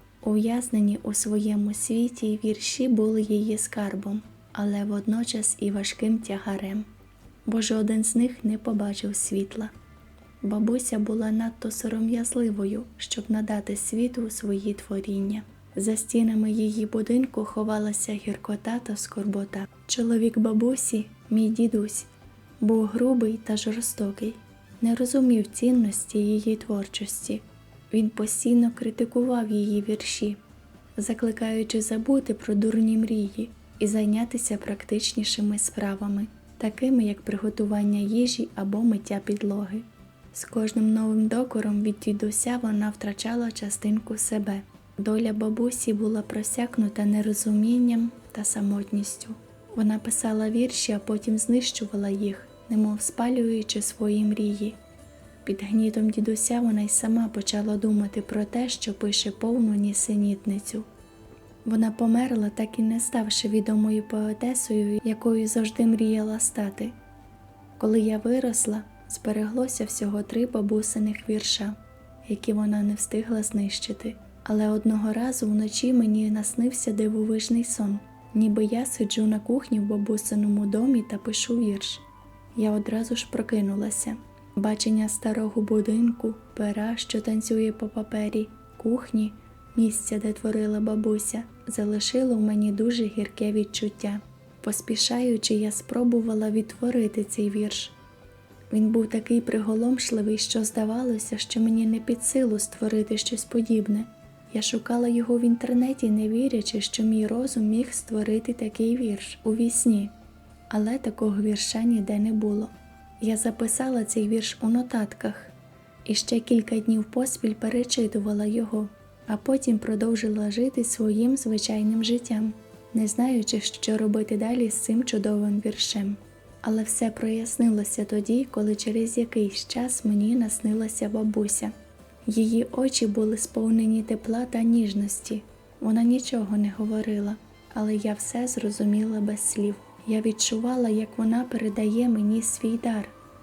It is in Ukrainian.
Ув'язнені у своєму світі вірші були її скарбом, але водночас і важким тягарем, бо жоден з них не побачив світла. Бабуся була надто сором'язливою, щоб надати світу свої творіння. За стінами її будинку ховалася гіркота та скорбота. Чоловік бабусі, мій дідусь, був грубий та жорстокий, не розумів цінності її творчості. Він постійно критикував її вірші, закликаючи забути про дурні мрії і зайнятися практичнішими справами, такими як приготування їжі або миття підлоги. З кожним новим докором від дідуся вона втрачала частинку себе. Доля бабусі була просякнута нерозумінням та самотністю. Вона писала вірші, а потім знищувала їх, немов спалюючи свої мрії. Під гнітом дідуся вона й сама почала думати про те, що пише повну нісенітницю. Вона померла, так і не ставши відомою поетесою, якою завжди мріяла стати. Коли я виросла, збереглося всього три бабусиних вірша, які вона не встигла знищити. Але одного разу вночі мені наснився дивовижний сон, ніби я сиджу на кухні в бабусиному домі та пишу вірш. Я одразу ж прокинулася. Бачення старого будинку, пера, що танцює по папері, кухні, місця, де творила бабуся, залишило в мені дуже гірке відчуття. Поспішаючи, я спробувала відтворити цей вірш. Він був такий приголомшливий, що здавалося, що мені не під силу створити щось подібне. Я шукала його в інтернеті, не вірячи, що мій розум міг створити такий вірш у вісні. Але такого вірша ніде не було. Я записала цей вірш у нотатках і ще кілька днів поспіль перечитувала його, а потім продовжила жити своїм звичайним життям, не знаючи, що робити далі з цим чудовим віршем. Але все прояснилося тоді, коли через якийсь час мені наснилася бабуся. Її очі були сповнені тепла та ніжності. Вона нічого не говорила, але я все зрозуміла без слів. Я відчувала, як вона передає мені свій дар.